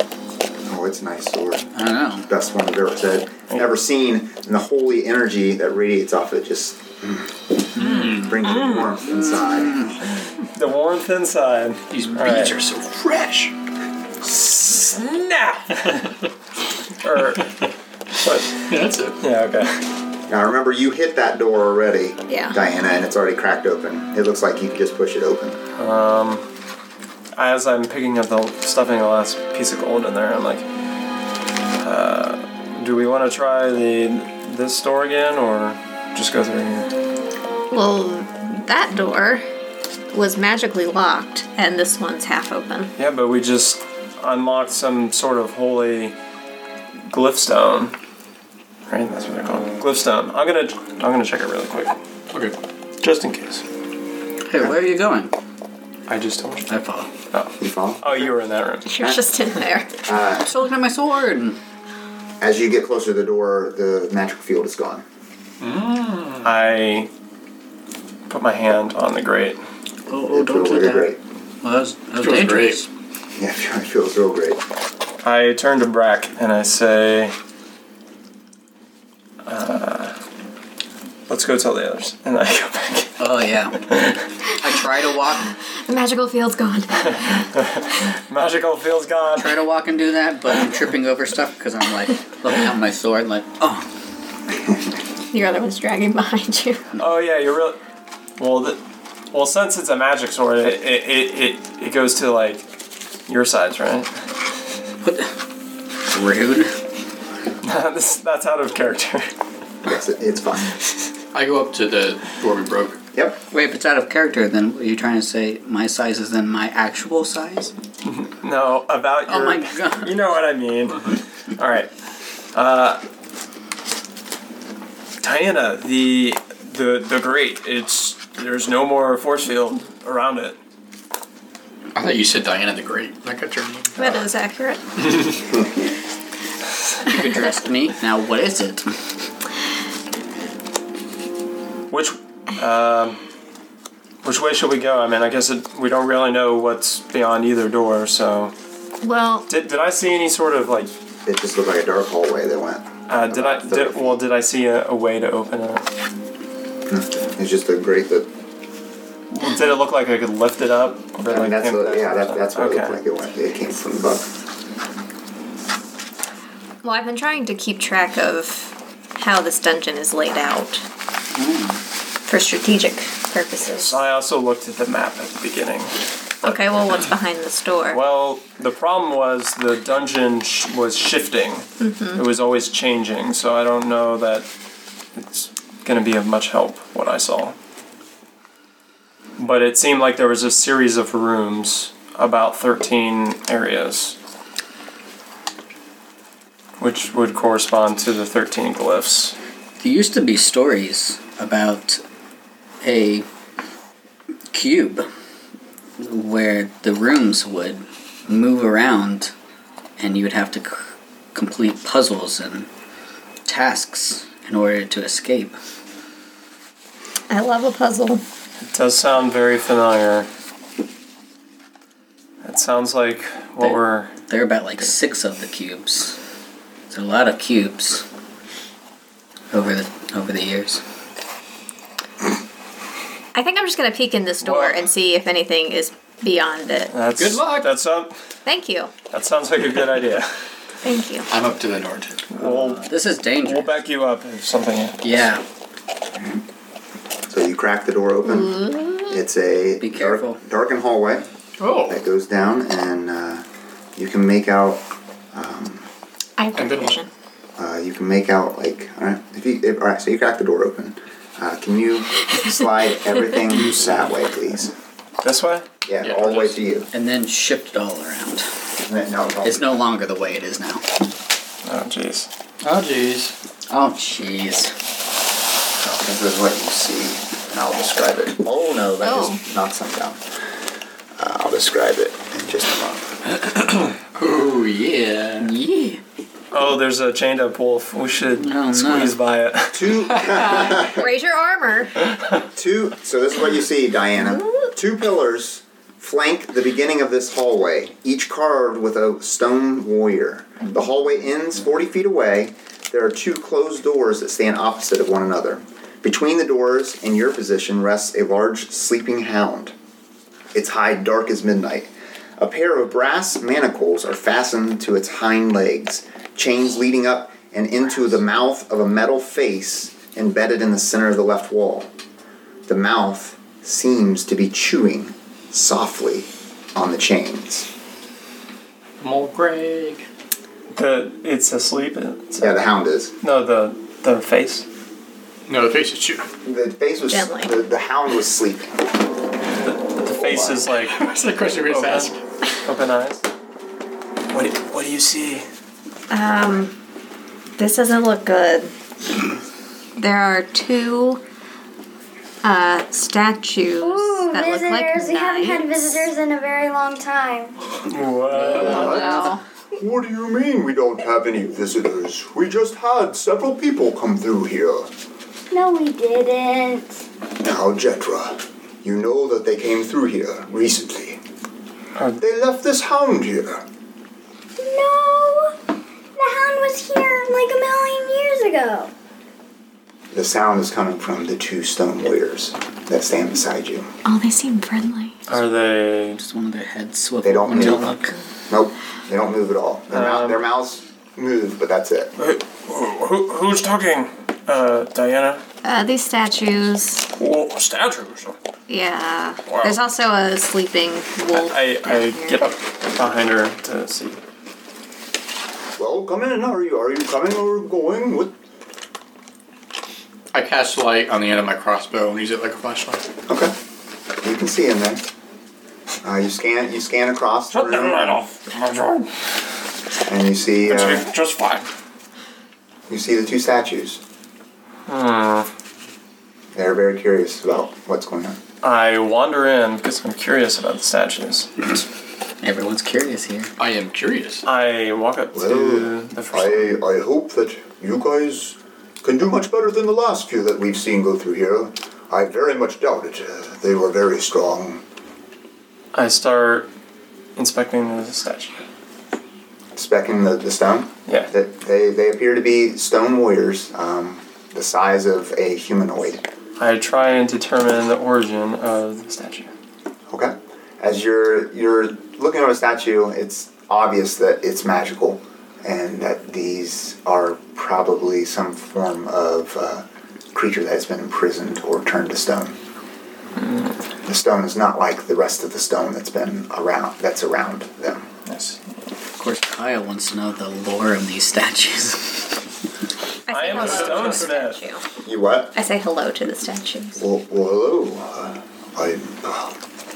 oh, it's a nice sword. I don't know. Best one I've ever said, ever seen, and the holy energy that radiates off it just brings the warmth inside. The warmth inside. These beads right. are so fresh. Snap! or, what? That's it. Yeah, okay. Now remember, you hit that door already, Yeah. Diana, and it's already cracked open. It looks like you could just push it open. As I'm picking up the stuffing the last piece of gold in there, I'm like, uh, do we want to try the this door again or just go through here? Well, that door was magically locked, and this one's half open. Yeah, but we just unlocked some sort of holy glyphstone. Right, that's what they're called. Glyphstone. I'm gonna I'm gonna check it really quick, Okay. just in case. Hey, where are you going? I just told you. I follow. Oh, You follow? oh you were in that room. You're just in there. I'm still looking at my sword. As you get closer to the door, the magic field is gone. Mm-hmm. I put my hand on the grate. Oh, oh it don't feels do really that. great. Well, that was, that was Feels dangerous. Yeah, it feels real great. I turn to Brack and I say, uh, "Let's go tell the others." And I go back. Oh, yeah. I try to walk The magical field's gone. Magical feels gone. try to walk and do that, but I'm tripping over stuff because I'm like looking at my sword, like, oh, Your other one's dragging behind you. Oh yeah, you're real. Well, the, well, since it's a magic sword, it it, it it it goes to like your size, right? what? Rude. That's that's out of character. Yes, it, it's fine. I go up to the door we broke. Yep. Wait, if it's out of character, then are you trying to say my size is then my actual size? No, about your. Oh my god. You know what I mean. All right, uh, Diana, the the the great. It's there's no more force field around it. I thought you said Diana the Great. I got your name. That is accurate. You addressed me. Now, what is it? Which um, which way should we go? I mean, I guess it, we don't really know what's beyond either door. So Well, did, did I see any sort of like? It just looked like a dark hallway that went. Uh, did I did, well? Did I see a, a way to open it? It's just a grate that. Well, did it look like I could lift it up? Or I mean, like that's came what, down? yeah, that, that's what okay. it looked like. It went. It came from above. well, I've been trying to keep track of how this dungeon is laid out for strategic purposes. I also looked at the map at the beginning. Okay, well, what's behind this door? Well, the problem was the dungeon sh- was shifting. It was always changing, so I don't know that it's going to be of much help what I saw. But it seemed like there was a series of rooms, about 13 areas, which would correspond to the 13 glyphs. There used to be stories about a cube where the rooms would move around and you would have to c- complete puzzles and tasks in order to escape. I love a puzzle. It does sound very familiar. It sounds like what There- we're. There are about like six of the cubes. There's a lot of cubes over the over the years. I think I'm just gonna peek in this door Well- and see if anything is beyond it. That's, Good luck. That, sound, Thank you. that sounds like a good idea. Thank you. I'm up to the door too. We'll, This is we'll dangerous. back you up if something happens. Yeah, So you crack the door open. It's a Mm-hmm. Be dark- careful. darkened hallway Oh, that goes down, and uh, you can make out I have I've been good vision. uh, you can make out like all right. If you if, all right, so you crack the door open. Uh, can you slide everything that way, please? This way? Yeah, Yeah, all the way just- to you. and then shift it all around. No, no, no. It's no longer the way it is now. Oh, jeez. oh, jeez. Oh, jeez. This is what you see, and I'll describe it. Oh no, that Oh. just knocks them down. Uh, I'll describe it in just a moment. Oh yeah. Yeah. Oh, there's a chained up wolf. We should Oh, no. squeeze by it. Two, Raise your armor. two. So this is what you see, Diana. Two pillars flank the beginning of this hallway, each carved with a stone warrior. The hallway ends 40 feet away. There are two closed doors that stand opposite of one another. Between the doors and your position rests a large sleeping hound. Its hide dark as midnight. A pair of brass manacles are fastened to its hind legs, chains leading up and into the mouth of a metal face embedded in the center of the left wall. The mouth seems to be chewing softly on the chains. Mole Greg. The, it's asleep. It's Yeah, the hound is. no, the, the face. No, the face is shooting. The face was Gently. the, the hound was sleeping. The face is like That's the question we just Okay. asked. open eyes. What do, what do you see? Um, this doesn't look good. There are two uh, statues Ooh, that visitors. look like knives. we haven't had visitors in a very long time. What? Wow. What do you mean we don't have any visitors? We just had several people come through here. No, we didn't. Now, Jetra, you know that they came through here recently. Uh, they left this hound here. No! The hound was here like a million years ago. The sound is coming from the two stone warriors that stand beside you. Oh, they seem friendly. Are they? Just one of their heads swiveled. They don't and move. look. Nope, they don't move at all. Their, mou- Um, their mouths move, but that's it. Who, who- who's talking? Uh, Diana. Uh, these statues, Whoa, statues. yeah. Wow. There's also a sleeping wolf. I I down get here. behind her to see. Well, come in. Are you are you coming or going? What? I cast light on the end of my crossbow and use it like a flashlight. Okay, you can see in there. Uh, you scan you scan across the room off. and you see uh, Just fine. you see the two statues. They're very curious about what's going on. I wander in because I'm curious about the statues. Everyone's curious here. I am curious. I walk up Well, to the first. I I hope that you guys can do much better than the last few that we've seen go through here. I very much doubt it. Uh, they were very strong. I start inspecting the statue. Specking the, the stone. Yeah. That they, they appear to be stone warriors, um, the size of a humanoid. I try and determine the origin of the statue. Okay. As you're you're looking at a statue, it's obvious that it's magical, and that these are probably some form of uh, creature that has been imprisoned or turned to stone. The stone is not like the rest of the stone that's been around that's around them. Yes. Of course, Kyle wants to know the lore of these statues. I say am a hello to the stonesmith. statue. You what? I say hello to the statues. Well, well hello. Uh, I. Uh,